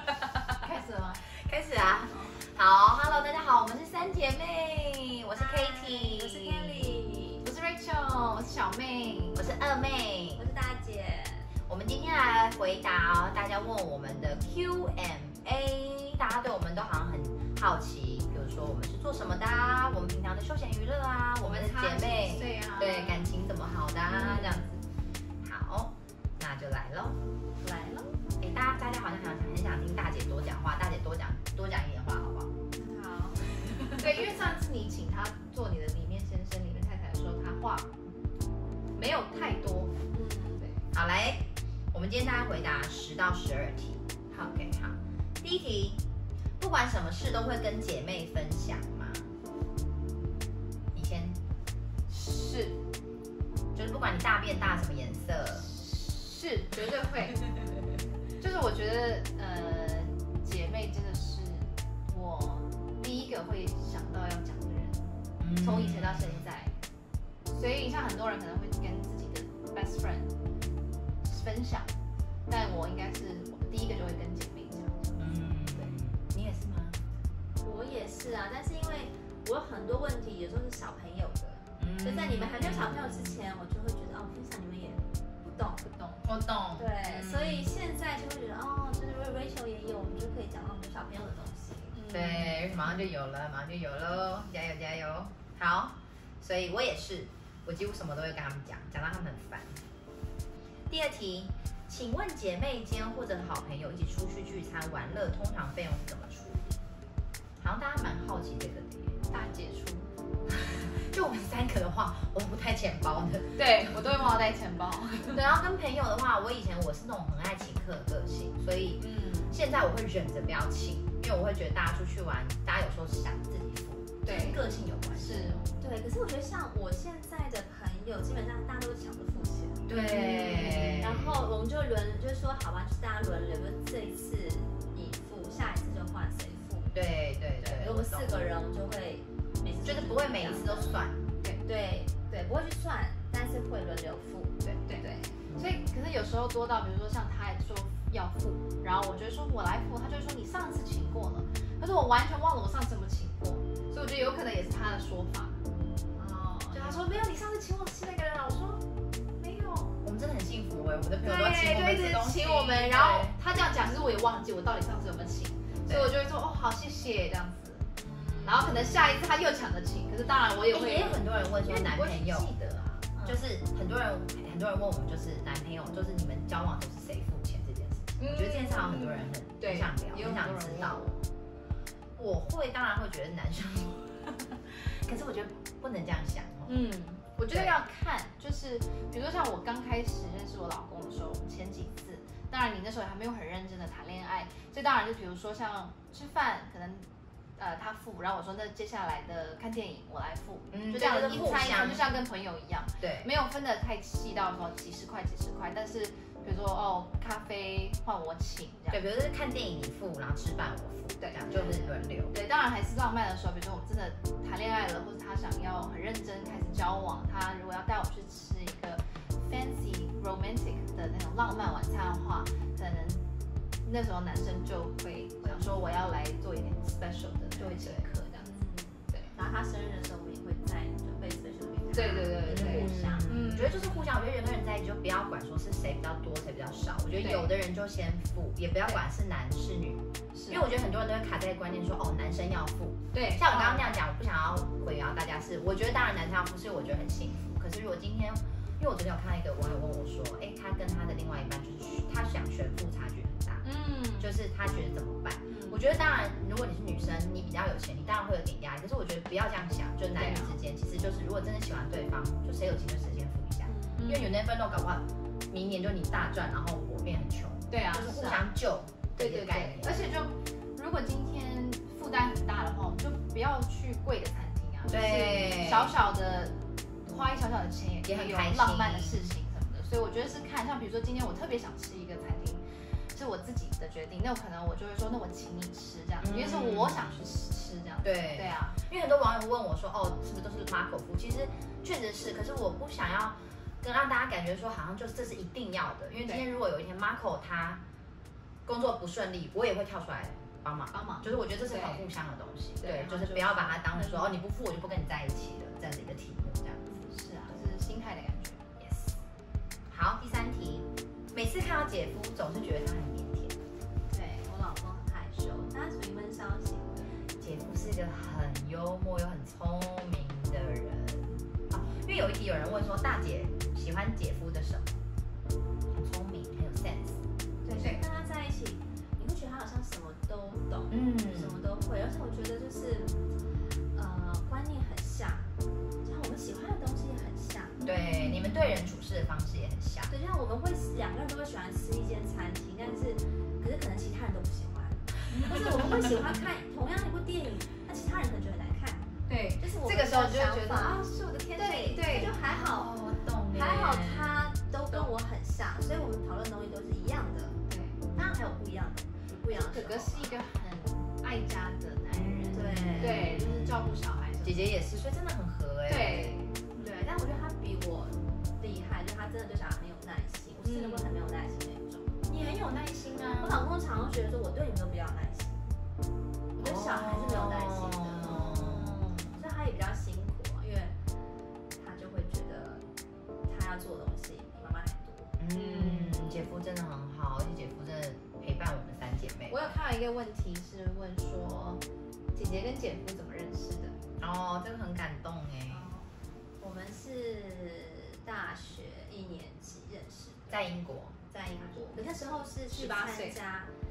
开始啊！好，Hello，大家好，我们是三姐妹，我是 Katie，我是 Kelly，我是 Rachel，我是小妹，我是二妹我。是大姐。我们今天来回答大家问我们的 Q&A，大家对我们都好像很好奇，比如说我们是做什么的啊，我们平常的休闲娱乐啊，我们的姐妹对啊，对感情怎么好的啊，嗯这样子。好，那就来喽。来喽，哎，大家大家好像想很想听大姐多讲话，大姐多讲多讲一点话，好不好？好，对，因为上次你请他做你的里面先生、里面太太的时候，他话没有太多，嗯，对，好，来，我们今天大家回答十到十二题。好，OK，好。第一题，不管什么事都会跟姐妹分享吗？你先，是就是不管你大便大什么颜色，是绝对会，就是我觉得呃，个会想到要讲的人。嗯从以前到现在，所以像很多人可能会跟自己的 best friend 分享，但我应该是我第一个就会跟姐妹讲。嗯，对，你也是吗？我也是啊，但是因为我有很多问题，有时候是小朋友的，嗯所以在你们还没有小朋友之前，我就会觉得哦，分享你们也不懂。不懂，我懂，对，所以现在就会觉得哦，就是 Rachel 也有，我们就可以讲到我们小朋友的东西。对，马上就有了，马上就有喽，加油加油！好，所以我也是，我几乎什么都会跟他们讲，讲到他们很烦。第二题，请问姐妹间或者好朋友一起出去聚餐玩乐，通常费用是怎么处理？好像大家蛮好奇这个的。大姐出，就我们三个的话，我不带钱包的。对我都会忘了带钱包。对，然后跟朋友的话，我以前我是那种很爱请客的个性，所以嗯，现在我会忍着不要请，因为我会觉得大家出去玩，大家有时候想自己付，对跟个性有关系。是，对，可是我觉得像我现在的朋友，基本上大家都是抢着付钱。对，然后我们就轮，就是说好吧，就是大家轮流，就这一次你付，下一次就换谁付。对对对，如果四个人，我们就会每次就是不会每一次都算，对对对，不会去算，但是会轮流付。对对对。所以，可是有时候多到，比如说像他还说要付，然后我觉得说我来付，他就会说你上次请过了，他说我完全忘了我上次怎么请过，所以我觉得有可能也是他的说法。哦，就他说没有，你上次请我吃那个人啊，我说没有。我们真的很幸福哎，我们的朋，友都请我们就一直吃东西，请我们，然后他这样讲，其实我也忘记我到底上次有没有请，所以我就会说哦好谢谢这样子，然后可能下一次他又抢着请，可是当然我也会也有很多人问说男朋友，记得啊，就是很多人很多人问我们，就是男朋友，就是你们交往都是谁我觉得这件事好像很多人很想聊，也很想知道。我会当然会觉得男生，可是我觉得不能这样想哦。嗯，我觉得要看，就是比如说像我刚开始认识我老公的时候，前几次，当然你那时候还没有很认真的谈恋爱，所以当然就比如说像吃饭，可能呃他付，然后我说那接下来的看电影我来付，嗯就这样一餐一餐，就像跟朋友一样，对，没有分得太细到说几十块几十块，但是比如说哦咖啡换我请这对，样。比如说看电影你付，然后吃饭我付，对这样就是轮流。对，当然还是浪漫的时候，比如说我们真的谈恋爱了，或者他想要很认真开始交往，他如果要带我去吃一个 fancy romantic 的那种浪漫晚餐的话，可能那时候男生就会想说我要来做一点 special 的，就会请客这样对，然后他生日的时候，我对对对对互相。嗯，我觉得就是互相，我觉得人跟人在一起就不要管说是谁比较多，谁比较少。我觉得有的人就先付，也不要管是男是女，是因为我觉得很多人都会卡在观念说，哦，男生要付。对，像我刚刚那样讲，我不想要回答大家是，我觉得当然男生要付，是我觉得很幸福。可是如果今天，因为我昨天有看到一个网友问我说，哎，他跟他的另外一半就是他想选付差距很大，嗯，就是他觉得怎么办？我嗯觉得当然，如果你是女生，你比较有钱，你当然会有点压力。可是我觉得不要这样想，就男女之间，其实就是如果真的喜欢对方，就谁有钱就谁先付一下。嗯因为有那份弄搞不好，明年就你大赚，然后我变很穷，对啊，就是互相救对对对。而且就如果今天负担很大的话，我们就不要去贵的餐厅啊，对就是小小的花一小小的钱也可以有也很开心浪漫的事情什么的。所以我觉得是看，像比如说今天我特别想吃一是我自己的决定，那有可能我就会说，那我请你吃这样，因为是我想去吃这样。对对啊，因为很多网友问我说，哦，是不是都是 Marco 付？其实确实是，可是我不想要跟让大家感觉说，好像就是这是一定要的。因为今天如果有一天 Marco 他工作不顺利，我也会跳出来帮忙。帮忙。就是我觉得这是很互相的东西，对，就是不要把它当成说哦你不付我就不跟你在一起了这样的一个题目这样子。是啊，这是心态的感觉。Yes。好，第三题，每次看到姐夫总是觉得他很腼腆。对我老公很害羞，他属于闷骚型的。姐夫是一个很幽默又很聪明的人啊，因为有一题有人问说大姐喜欢姐夫的什么？很聪明，很有 sense。对，所以跟他在一起，你会觉得他好像什么都懂，嗯什么都会，而且我觉得就是呃观念很像，对，你们对人处事的方式也很像。对，就像我们会两个人都会喜欢吃一间餐厅，但是可是可能其他人都不喜欢，或者我们会喜欢看同样一部电影，那其他人可能觉得很难看，对，就是我们这个时候就会觉得啊，是我的天对对对就还好，哦，我懂还好他都跟我很像，所以我们讨论的东西都是一样的，对。当然还有不一样的，不一样的。哥哥是一个很爱家的男人，对对，就是照顾小孩。姐姐也是，所以真的很合哎。对，对，但我觉得他比我厉害，就他真的对小孩很有耐心，我是真的会很没有耐心那种。你很有耐心啊我啊。老公常常觉得说我对你们都比较有耐心，我对小孩是没有耐心的，哦所以他也比较辛苦啊，因为他就会觉得他要做的东西比妈妈还多。嗯，姐夫真的很好，而且姐夫真的陪伴我们三姐妹。我有看到一个问题是问说，姐姐跟姐夫怎么认识的？哦，这个很感动哎，我们是大学一年级认识的，在英国。在英国，可那时候是去18参岁加